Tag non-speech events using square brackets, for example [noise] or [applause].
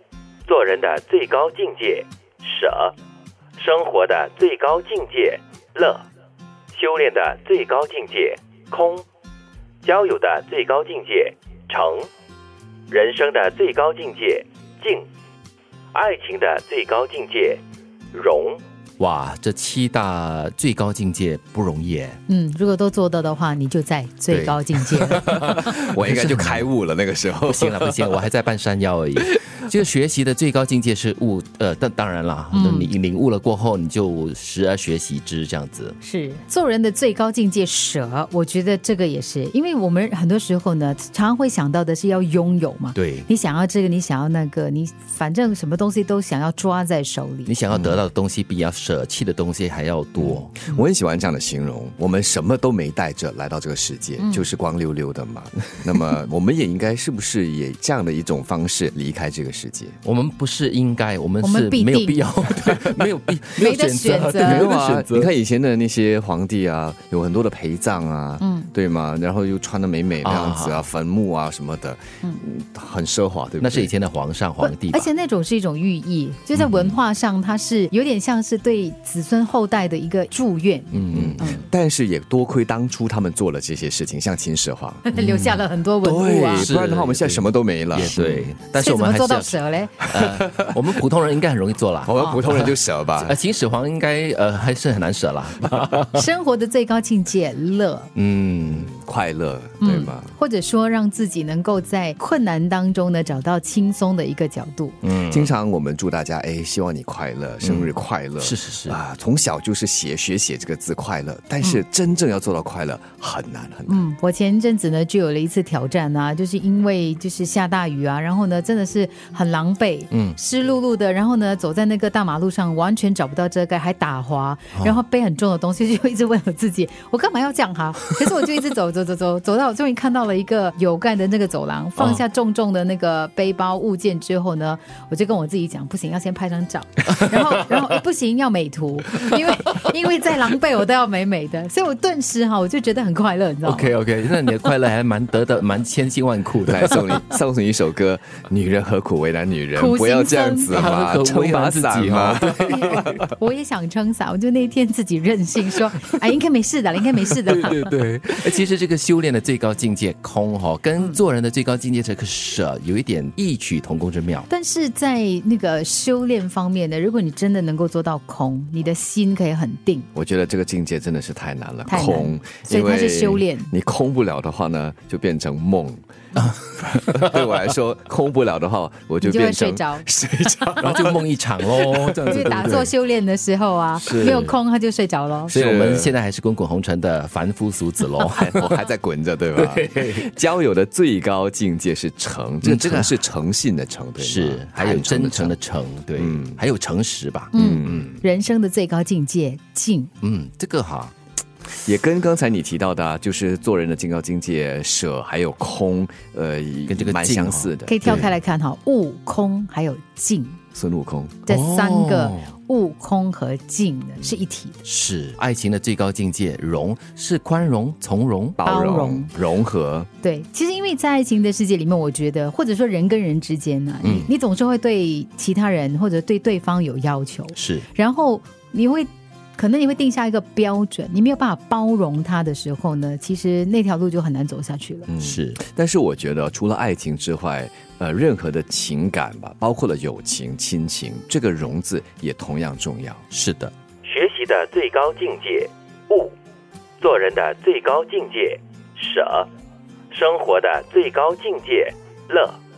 做人的最高境界舍，生活的最高境界乐，修炼的最高境界空，交友的最高境界成，人生的最高境界静，爱情的最高境界融。哇，这七大最高境界不容易 [laughs] 哎，嗯，如果都做到的话，你就在最高境界。 [laughs] 我应该就开悟了。那个时候不行了不 [laughs] 行，我还在半山腰而已。这个学习的最高境界是悟，呃，但当然啦，嗯你领悟了过后，你就时而学习之这样子。是做人的最高境界舍，我觉得这个也是，因为我们很多时候呢，常常会想到的是要拥有嘛。对你想要这个，你想要那个，你反正什么东西都想要抓在手里。你想要得到的东西，比要舍弃的东西还要多。 [laughs] 嗯我很喜欢这样的形容，我们什么都没带着来到这个世界，就是光溜溜的嘛。 [laughs] 那么我们也应该是不是也这样的一种方式离开这个世界？我们不是应该，我们我们是必没有定必要， [laughs] 对，没有必没有 [laughs] 没得选选择，择对，没没有有啊选，择。你看以前的那些皇帝啊，有很多的陪葬啊，嗯对吗？然后又穿的美美那样子啊，啊坟墓啊什么的，嗯，很奢华，对不对？那是以前的皇上皇帝吧而且那种是一种寓意，就在文化上，它是有点像是对子孙后代的一个祝愿，嗯，但是也多亏当初他们做了这些事情，像秦始皇， [laughs] 哎留下了很多文物啊。对，不然的话我们现在什么都没了。也对，但是所以我们怎么还做是到要舍 [laughs] 嘞？呃，我们普通人应该很容易做啦我。们普通人就舍吧 [laughs] 呃，。秦始皇应该呃还是很难舍啦。生活的最高境界乐，嗯，快乐，对吗？或者说让自己能够在困难当中呢找到轻松的一个角度。经常我们祝大家，哎，希望你快乐，生日快乐。是是 [laughs] 是啊，从小就是写学写这个字快乐，但是真正要做到快乐很难 [laughs] 很难。嗯，我前阵子呢就有了一次挑战啊，就是因为就是下大雨啊，然后呢真的是很狼狈，嗯，湿漉漉的，然后呢走在那个大马路上完全找不到遮盖，还打滑，然后背很重的东西，就一直问我自己，我干嘛要这样哈、可是我就一直走走走走，走到我终于看到了一个有盖的那个走廊，放下重重的那个背包物件之后呢，我就跟我自己讲，不行，要先拍张照，然后然后、哎不行，要美图，因为因为再狼狈我都要美美的，所以我顿时哈、我就觉得很快乐，你知道吗？ [laughs] OK OK，那你的快乐还蛮得的，蛮千辛万苦来的。送你送你一首歌，《女人何苦为难女人》，苦不要行这样僧子嘛，撑把伞嘛。哦我也想撑伞，我就那天自己任性 [laughs] 说，哎，应该没事的，应该没事的。 [laughs] 对对， [laughs] 哎其实这个修炼的最高境界空哈、哦，跟做人的最高境界这个舍有一点异曲同工之 [laughs] 妙。但是在那个修炼方面呢，如果你真的能够做到空，你的心可以很定。我觉得这个境界真的是太难了，太难空，所以它是修炼。你空不了的话呢，就变成梦。对我来说，空不了的话，我就你就会变成睡着睡着。然后就梦一场喽， [laughs] 这样因子对为打不坐对？修炼的时候啊，是没有空他就睡着了。所以我们现在还是滚滚红尘的凡夫俗子 [laughs] 喽。还 [laughs] 我还在滚着，[laughs] 对吧？交友的最高境界是诚，这个嗯这个诚是诚信的诚， [laughs] 对吗？是，还有真啊诚的诚，对，嗯还有诚实吧。嗯，人生的最高境界静，嗯，这个哈，也跟刚才你提到的啊，就是做人的最高境界舍还有空，呃，跟这个蛮静相哦似的。可以跳开来看哈，悟空还有静孙悟空，这三个哦悟空和静呢是一体的。是爱情的最高境界，容是宽容、从容。包包容容、融合，对，其实因为在爱情的世界里面，我觉得或者说人跟人之间呢、啊你你总是会对其他人或者对对方有要求，是，然后你会可能你会定下一个标准，你没有办法包容他的时候呢，其实那条路就很难走下去了。是，但是我觉得，除了爱情之外，呃，任何的情感吧，包括了友情、亲情，这个“融”字也同样重要。是的。学习的最高境界悟，做人的最高境界舍，生活的最高境界乐，